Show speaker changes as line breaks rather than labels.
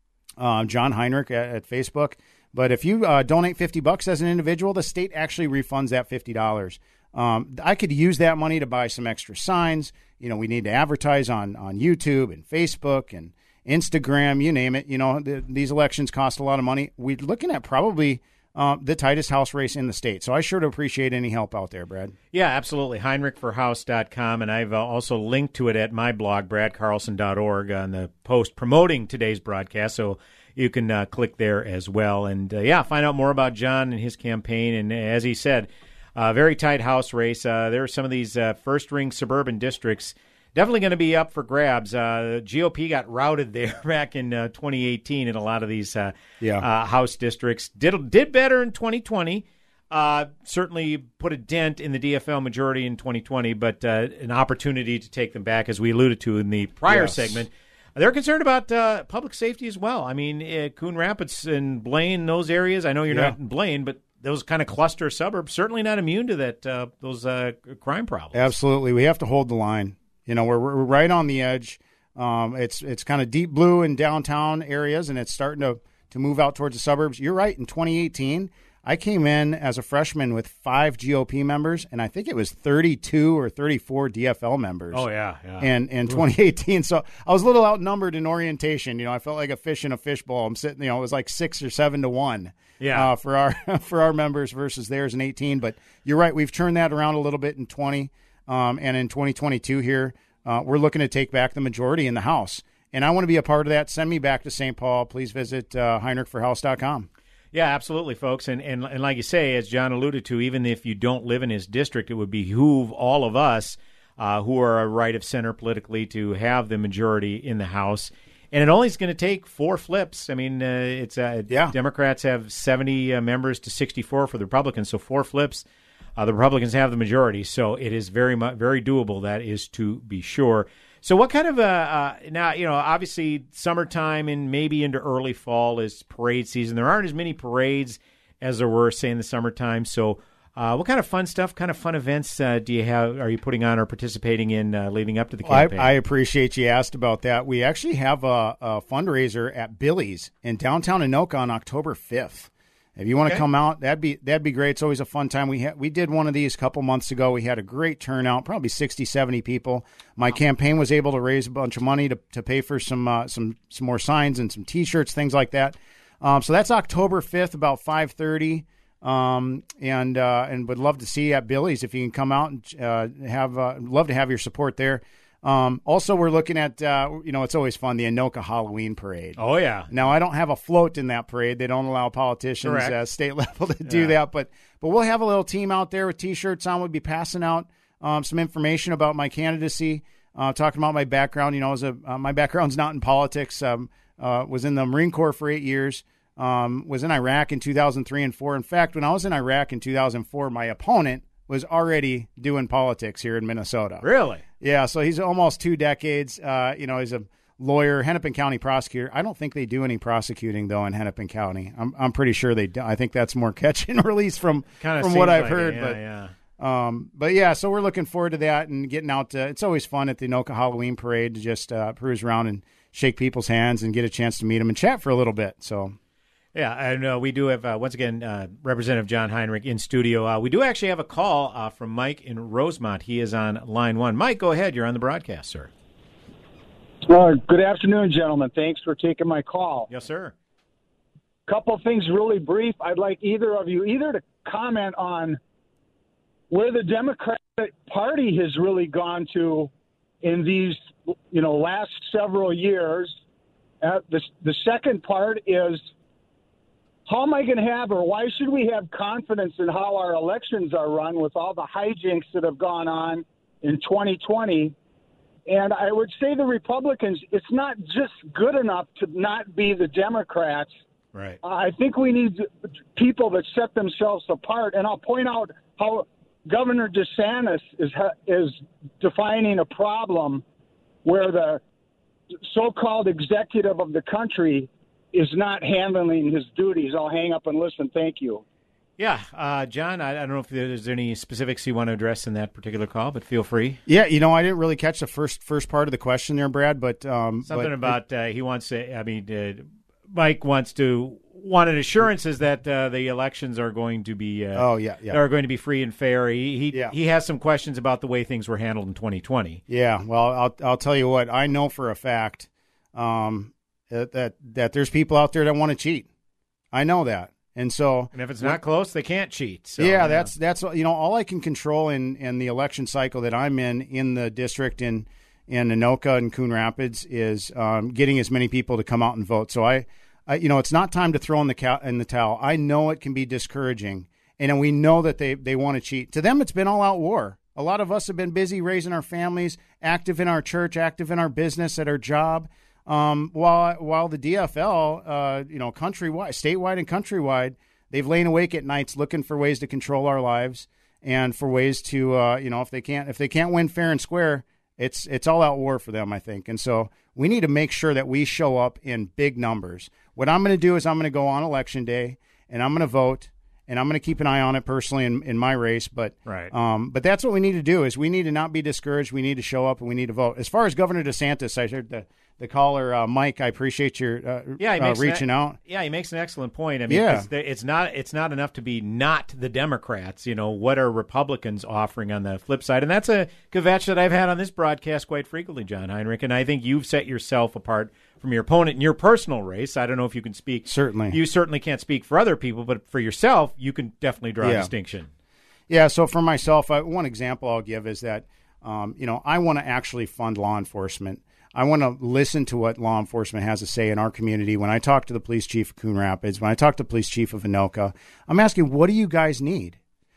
uh, John Heinrich at, at Facebook. But if you uh, donate 50 bucks as an individual, the state actually refunds that $50. Um, I could use that money to buy some extra signs. You know, we need to advertise on, on YouTube and Facebook and Instagram, you name it. You know, the, these elections cost a lot of money. We're looking at probably uh, the tightest house race in the state. So I sure do appreciate any help out there, Brad.
Yeah, absolutely. HeinrichforHouse.com. And I've uh, also linked to it at my blog, bradcarlson.org, on the post promoting today's broadcast. So you can uh, click there as well. And uh, yeah, find out more about John and his campaign. And as he said, uh, very tight house race. Uh, there are some of these uh, first ring suburban districts definitely going to be up for grabs. Uh, GOP got routed there back in uh, 2018 in a lot of these uh,
Yeah.
uh, House districts. Did did better in 2020. Uh, certainly put a dent in the DFL majority in 2020, but uh, an opportunity to take them back, as we alluded to in the prior
Yes.
segment. They're concerned about uh, public safety as well. I mean, uh, Coon Rapids and Blaine, those areas. I know you're
Yeah.
not in Blaine, but those kind of cluster suburbs certainly not immune to that uh, those uh, crime problems.
Absolutely, we have to hold the line. You know, we're, we're right on the edge. Um, it's it's kind of deep blue in downtown areas, and it's starting to to move out towards the suburbs. You're right. In 2018, I came in as a freshman with five GOP members, and I think it was 32 or 34 DFL members.
Oh, yeah, yeah.
And in 2018, so I was a little outnumbered in orientation. You know, I felt like a fish in a fishbowl. I'm sitting, you know, it was like six or seven to one.
Yeah.
Uh, for our for our members versus theirs in 18. But you're right. We've turned that around a little bit in 20, um, and in 2022 here, uh, we're looking to take back the majority in the House. And I want to be a part of that. Send me back to St. Paul. Please visit uh, HeinrichforHouse.com.
Yeah, absolutely, folks. And, and and like you say, as John alluded to, even if you don't live in his district, it would behoove all of us uh, who are a right of center politically to have the majority in the House. And it only is going to take four flips. I mean, uh, it's uh,
Yeah.
Democrats have seventy uh, members to sixty-four for the Republicans, so four flips. Uh, the Republicans have the majority, so it is very very doable. That is to be sure. So, what kind of uh, uh, now? You know, obviously, summertime and maybe into early fall is parade season. There aren't as many parades as there were, say, in the summertime. So, uh, what kind of fun stuff, kind of fun events uh, do you have? Are you putting on or participating in uh, leading up to the
Well, I,
campaign?
I appreciate you asked about that. We actually have a, a fundraiser at Billy's in downtown Anoka on October 5th. If you want to
Okay.
come out, that'd be that'd be great. It's always a fun time. We ha- we did one of these a couple months ago. We had a great turnout, probably 60, 70 people. My campaign was able to raise a bunch of money to, to pay for some uh, some some more signs and some T-shirts, things like that. Um, so that's October 5th, about 5:30 um, and uh, and would love to see you at Billy's if you can come out and uh, have uh, love to have your support there. Um, also, we're looking at uh, you know it's always fun the Anoka Halloween Parade.
Oh yeah.
Now I don't have a float in that parade. They don't allow politicians uh, state level to do
Yeah.
that, but but we'll have a little team out there with T-shirts on. We'll be passing out um, some information about my candidacy, uh, talking about my background. You know, as a uh, my background's not in politics. Um, uh, was in the Marine Corps for eight years. Um, was in Iraq in 2003 and four. In fact, when I was in Iraq in 2004, my opponent was already doing politics here in Minnesota.
Really?
Yeah. So he's almost two decades. Uh, you know, he's a lawyer, Hennepin County prosecutor. I don't think they do any prosecuting though in Hennepin County. I'm I'm pretty sure they do. I think that's more catch and release from
Kinda
from what I've
like it,
heard.
yeah,
but
yeah.
um, but yeah, so we're looking forward to that and getting out. To, it's always fun at the Anoka Halloween Parade to just uh, cruise around and shake people's hands and get a chance to meet them and chat for a little bit. So
Yeah, and uh, we do have uh, once again uh, Representative John Heinrich in studio. Uh, we do actually have a call uh, from Mike in Rosemount. He is on line one. Mike, go ahead. You're on the broadcast, sir.
Uh, good afternoon, gentlemen. Thanks for taking my call.
Yes, sir.
couple things really brief. I'd like either of you either to comment on where the Democratic Party has really gone to in these, you know, last several years. Uh, the the second part is how am I going to have, or why should we have confidence in how our elections are run with all the hijinks that have gone on in 2020? And I would say the Republicans, it's not just good enough to not be the Democrats.
Right.
I think we need people that set themselves apart. And I'll point out how Governor DeSantis is is defining a problem where the so-called executive of the country is not handling his duties. I'll hang up and listen. Thank you.
Yeah, uh, John, I, I don't know if there's any specifics you want to address in that particular call, but feel free.
Yeah, you know, I didn't really catch the first first part of the question there, Brad, but um,
Something
but
about uh, he wants to. I mean, uh, Mike wants to wanted assurances that uh, the elections are going to be. Uh,
Oh, yeah, yeah.
are going to be free and fair. He he, he has some questions about the way things were handled in 2020.
Yeah, well, I'll I'll tell you what I know for a fact um, that that that there's people out there that want to cheat. I know that, and so
And if it's not close, they can't cheat. So,
yeah, that's that's you know all I can control in in the election cycle that I'm in in the district in in Anoka and Coon Rapids is um, getting as many people to come out and vote. So I, I you know it's not time to throw in the cow in the towel. I know it can be discouraging, and we know that they they want to cheat. To them, it's been all out war. A lot of us have been busy raising our families, active in our church, active in our business, at our job. Um, while while the DFL, uh, you know, countrywide, statewide, and countrywide, they've lain awake at nights looking for ways to control our lives and for ways to, uh, you know, if they can't if they can't win fair and square, it's it's all out war for them, I think. And so we need to make sure that we show up in big numbers. What I'm going to do is I'm going to go on election day and I'm going to vote and I'm going to keep an eye on it personally in, in my race. But
Right.
um, but that's what we need to do is we need to not be discouraged. We need to show up and we need to vote. As far as Governor DeSantis, I heard the the caller uh, Mike. I appreciate your uh,
Yeah,
uh,
makes an-
reaching out.
Yeah, he makes an excellent point. I mean,
Yeah.
it's not it's not enough to be not the Democrats. You know, what are Republicans offering on the flip side? And that's a kvetch that I've had on this broadcast quite frequently, John Heinrich. And I think you've set yourself apart from your opponent in your personal race. I don't know if you can speak.
Certainly,
you certainly can't speak for other people, but for yourself, you can definitely draw a distinction.
Yeah. So for myself, uh, one example I'll give is that, um, you know, I want to actually fund law enforcement. I want to listen to what law enforcement has to say in our community. When I talk to the police chief of Coon Rapids, when I talk to the police chief of Anoka, I'm asking, what do you guys need?